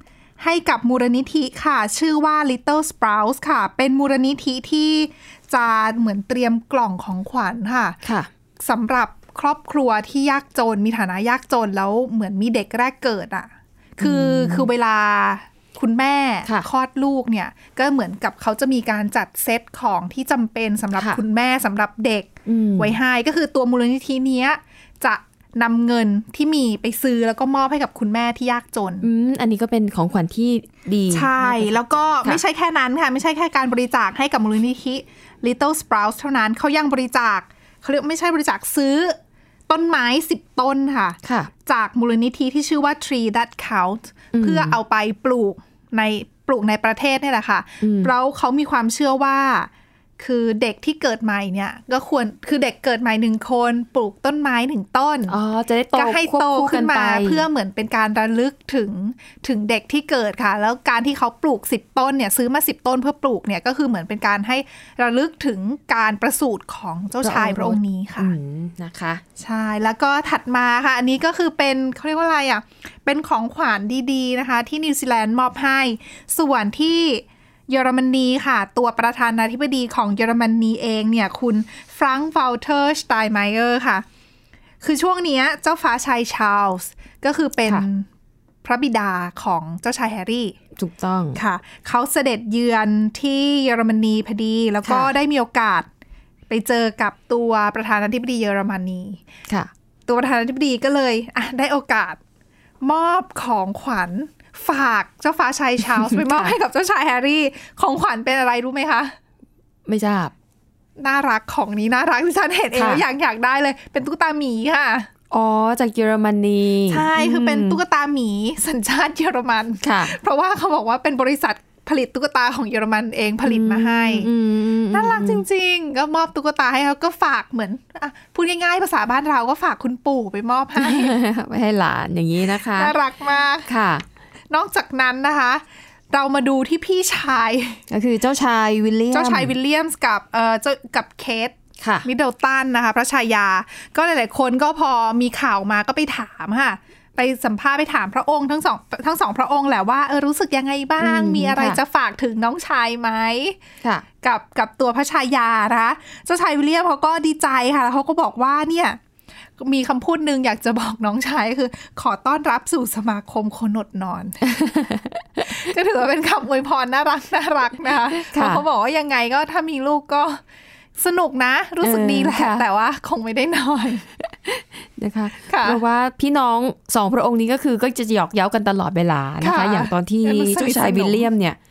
ให้กับมูลนิธิค่ะ ชื่อว่า Little Sprouts ค่ะ เป็นมูลนิธิที่จะเหมือนเตรียมกล่องของขวัญค่ะ ค่ะ สำหรับครอบครัวที่ยากจนมีฐานะยากจนแล้วเหมือนมีเด็กแรกเกิดอ่ะ คือคือเวลาคุณแม่ ค่ะ คลอดลูกเนี่ย ก็เหมือนกับเขาจะมีการจัดเซตของที่จำเป็นสำหรับคุณแม่สำหรับเด็ก อืม ไว้ให้ก็คือตัวมูลนิธิเนี้ยจะนำเงินที่มีไปซื้อแล้วก็มอบให้กับคุณแม่ที่ยากจน อืม อันนี้ก็เป็นของขวัญที่ดี ใช่ นะคะ แล้วก็ ค่ะ ไม่ใช่แค่นั้นค่ะ ไม่ใช่แค่การบริจาคให้กับมูลนิธิ Little Sprouts เท่านั้นเขายังบริจาคเขาเรียกไม่ใช่บริจาคซื้อ ต้นไม้ 10 ต้นค่ะ ค่ะ จากมูลนิธิที่ชื่อว่า Tree That Count เพื่อเอาไปปลูกในปลูกในประเทศนี่แหละค่ะ อืม แล้วเขามีความเชื่อว่า คือเด็กที่เกิดใหม่เนี่ย ก็ควรคือเด็กเกิดใหม่หนึ่งคน ปลูกต้นไม้หนึ่งต้น อ๋อ จะได้โต ก็ให้ ควบ โต คู่กั ขึ้นมา ไป เพื่อเหมือนเป็นการระลึกถึงถึงเด็กที่เกิดค่ะ แล้วการที่เขาปลูก 10 ต้นเนี่ยซื้อมา 10 ต้นเพื่อปลูกเนี่ยก็คือเหมือนเป็นการให้ระลึกถึงการประสูติของเจ้าชายพระองค์นี้ค่ะ อืมนะคะ ใช่แล้วก็ถัดมาค่ะ อันนี้ก็คือเป็นเขาเรียกว่าอะไรอ่ะ เป็นของขวัญดีๆนะคะ ที่นิวซีแลนด์มอบให้ ส่วนที่เยอรมนีค่ะ ตัวประธานาธิบดีของเยอรมนีเองเนี่ย คุณฟรังก์วาลเทอร์สไตน์ไมเออร์ค่ะ คือช่วงเนี้ยเจ้าฟ้าชายชาร์ลส์ก็คือเป็น ค่ะ พระบิดาของเจ้าชายแฮร์รี่ ถูกต้อง ค่ะเขาเสด็จเยือนที่เยอรมนีพอดี แล้วก็ ค่ะ ได้มีโอกาสไปเจอกับตัวประธานาธิบดีเยอรมนี ค่ะ ตัวประธานาธิบดีก็เลยอ่ะได้โอกาส มอบของขวัญฝากเจ้าฟ้าชายชาร์ลส์ ไปมอบให้กับเจ้าชายแฮร์รี่ ของขวัญเป็นอะไรรู้ไหมคะ ไม่ทราบ น่ารักของนี้น่ารักที่ฉันเห็นเอง ค่ะ แล้วอยากอยากได้เลย เป็นตุ๊กตาหมีค่ะ อ๋อ จากเยอรมนี ใช่คือเป็นตุ๊กตาหมีสัญชาติเยอรมัน ค่ะ เพราะว่าเขาบอกว่าเป็นบริษัทผลิตตุ๊กตาของเยอรมันเองผลิตมาให้ อืมอืม น่ารักจริงๆ ก็มอบตุ๊กตาให้เขาก็ฝากเหมือนอะพูดง่ายๆ ภาษาบ้านเราก็ฝากคุณปู่ไปมอบให้ ไปให้หลานอย่างนี้นะคะ น่ารักมาก ค่ะ นอกจากนั้นนะคะ เรามาดูที่พี่ชาย ก็คือเจ้าชายวิลเลียม เจ้าชายวิลเลียมส์กับเออเจ้ากับเคท ค่ะ มิดเดิลตันนะคะ พระชายา ก็หลาย ๆ คนก็พอมีข่าวมาก็ไปถามค่ะ ไปสัมภาษณ์ไปถามพระองค์ทั้งสองทั้งสองพระองค์แหละว่าเออรู้สึกยังไงบ้าง อืม มีอะไร ค่ะ จะฝากถึงน้องชายไหม ค่ะ กับกับตัวพระชายานะคะเจ้าชายวิลเลียมเขาก็ดีใจค่ะแล้วเขาก็บอกว่าเนี่ยมีคำพูดหนึ่งอยากจะบอกน้องชายก็คือ ขอต้อนรับสู่สมาคมคนอดน อน ก็ถือว่าเป็นคำอวยพรน่ารักน่ารักนะคะ ค่ะ แล้วเขาบอกว่ายังไงก็ถ้ามีลูกก็สนุกนะ รู้สึกดีแหละ เออค่ะ แต่ว่าคงไม่ได้นอน นะคะ ค่ะ เพราะว่าพี่น้องสองพระองค์นี้ก็คือก็จะหยอกเย้ากันตลอดเวลานะคะ ค่ะ อย่างตอนที่ เออมันสนิท เจ้าชายวิลเลียมเนี่ย